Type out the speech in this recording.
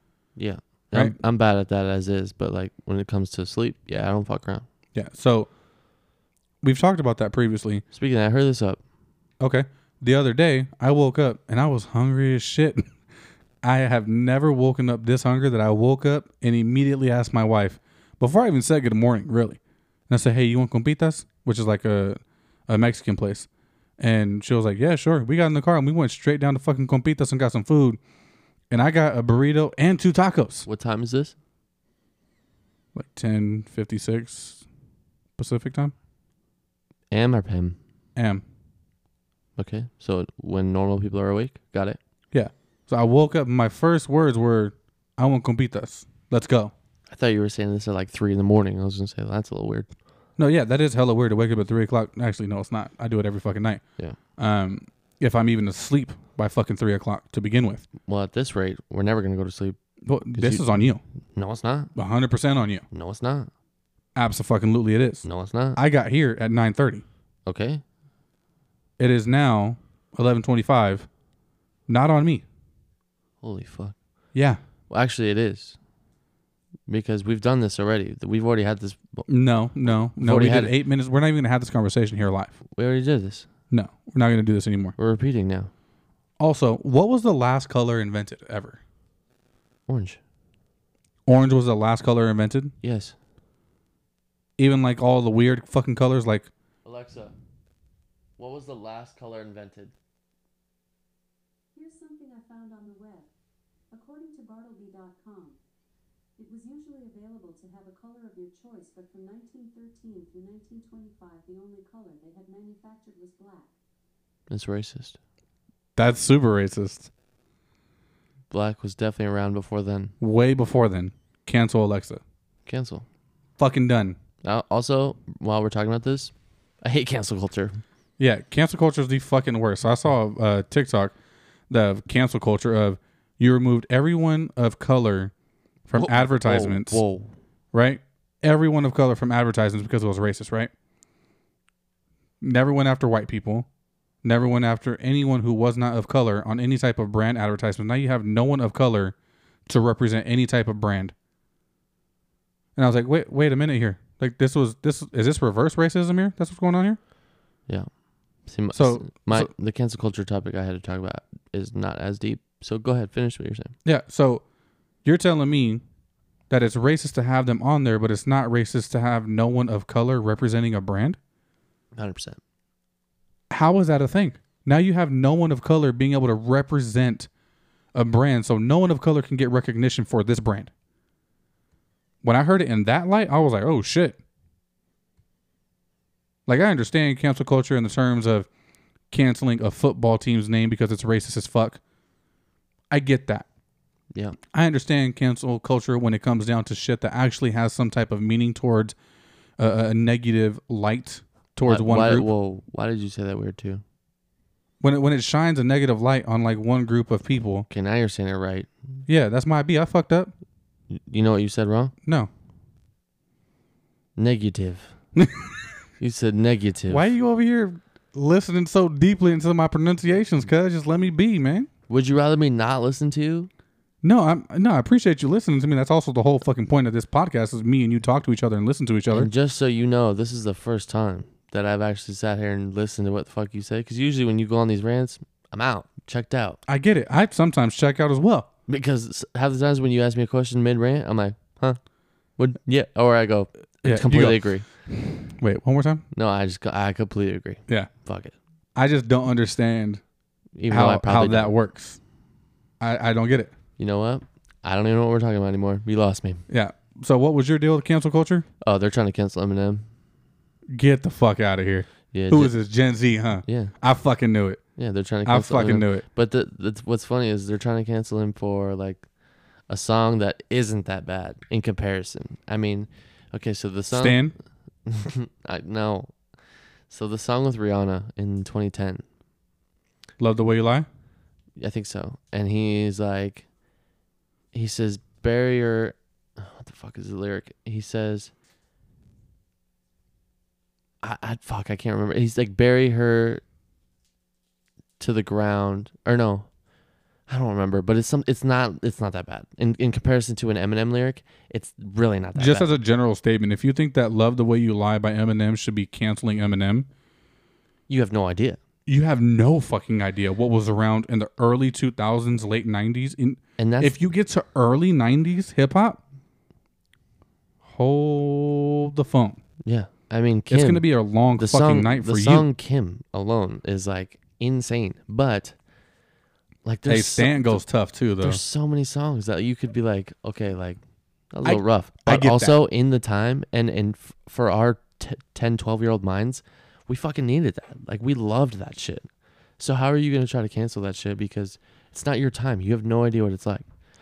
Yeah. Right. I'm, I'm bad at that as is, but like when it comes to sleep, yeah, I don't fuck around. Yeah. So we've talked about that previously. Speaking of that, I heard this up. Okay. The other day, I woke up and I was hungry as shit. I have never woken up this hungry that I woke up and immediately asked my wife before I even said good morning, really. And I said, "Hey, you want compitas?" Which is like a a Mexican place. And she was like, "Yeah, sure." We got in the car and we went straight down to fucking compitas and got some food. And I got a burrito and two tacos. What time is this? Like 10:56 Pacific time. Am or Pam? Am. Okay. So when normal people are awake, got it. So I woke up and my first words were, "I want compitas. Let's go." I thought you were saying this at like three in the morning. I was gonna say that's a little weird. No, yeah, that is hella weird to wake up at three o'clock. Actually, no, it's not. I do it every fucking night. Yeah. Um, if I'm even asleep by fucking three o'clock to begin with, Well, at this rate, we're never gonna go to sleep. well, this you- is on you. No, it's not. hundred percent on you. No, it's not. Absolutely, it is. No, it's not. I got here at nine thirty. Okay. It is now eleven twenty-five. Not on me. Holy fuck. Yeah. Well, actually, it is because we've done this already. We've already had this. No, no, no. already We had did it. eight minutes. We're not even gonna have this conversation here live. We already did this. No, we're not gonna do this anymore. We're repeating now. Also, what was the last color invented ever? Orange. Orange was the last color invented. Yes. Even like all the weird fucking colors, like Alexa, what was the last color invented? Here's something I found on the web. According to Bartleby.com, it was usually available to have a color of your choice, but from 1913 through 1925, the only color they had manufactured was black. That's racist. that's super racist. Black was definitely around before then. way before then. Cancel Alexa. Cancel. Fucking done. Now, also, while we're talking about this, I hate cancel culture. Yeah, cancel culture is the fucking worst. I saw uh, TikTok, the cancel culture of you removed everyone of color from Whoa, advertisements, Whoa. whoa. right? Everyone of color from advertisements because it was racist, right? Never went after white people. Never went after anyone who was not of color on any type of brand advertisement. Now you have no one of color to represent any type of brand. And I was like, wait, wait a minute here. Like this was this is this reverse racism here? That's what's going on here. Yeah. See, my, So- my so- the cancel culture topic I had to talk about is not as deep. So go ahead, finish what you're saying. Yeah. So you're telling me that it's racist to have them on there, but it's not racist to have no one of color representing a brand. Hundred percent. How is that a thing? Now you have no one of color being able to represent a brand, so no one of color can get recognition for this brand. When I heard it in that light, I was like, "Oh shit!" Like I understand cancel culture in the terms of canceling a football team's name because it's racist as fuck. I get that. Yeah. I understand cancel culture when it comes down to shit that actually has some type of meaning towards a, a negative light towards why, one why, group. Whoa. Why did you say that weird too? when it, when it shines a negative light on like one group of people, Okay, now you're saying it right. yeah, that's my B. I fucked up. Y- You know what you said wrong? No, Negative. you said negative. why are you over here listening so deeply into my pronunciations? Cause just let me be, man. Would you rather me not listen to you? No, I'm no. I appreciate you listening to me. That's also the whole fucking point of this podcast is me and you talk to each other and listen to each other. And just so you know, this is the first time that I've actually sat here and listened to what the fuck you say. Because usually when you go on these rants, I'm out, checked out. I get it. I sometimes check out as well. Because s- half the times when you ask me a question mid rant, I'm like, huh? Would yeah? Or I go, I Yeah, you completely go- agree. Wait, one more time. No, I just go, I completely agree. Yeah, Fuck it. I just don't understand Even though I how, how probably that don't. works. I, I don't get it. You know what? I don't even know what we're talking about anymore. You lost me. Yeah. So what was your deal with cancel culture? Oh, they're trying to cancel Eminem. Get the fuck out of here. Yeah. Who ju- is this? Gen Z, huh? Yeah. I fucking knew it. Yeah. They're trying to. I Cancel fucking Eminem. knew it. But the, that's what's funny is they're trying to cancel him for like a song that isn't that bad in comparison. I mean, okay, so the song. Stan, I no. So the song with Rihanna in 2010, love the way you lie. I think so, and he's like, he says barrier. What the fuck is the lyric? He says. I, I fuck I can't remember. He's like bury her to the ground or no, I don't remember. But it's some it's not it's not that bad in in comparison to an Eminem lyric. It's really not that Just bad. as a general statement, if you think that "Love the Way You Lie" by Eminem should be canceling Eminem, you have no idea. you have no fucking idea what was around in the early 2000s, late 90s. In And that's if you get to early 90s hip hop, hold the phone. yeah. I mean, Kim, It's gonna be a long the fucking song, night for the you. song Kim alone is like insane. But like there's hey, so- Stan goes tough too, though. there's so many songs that you could be like, okay, like that was a I- little rough. I But get also in the time and and f- for our t- 10, 12 year old minds, we fucking needed that. Like we loved that shit. So how are you gonna try to cancel that shit because it's not your time. You have no idea what it's like.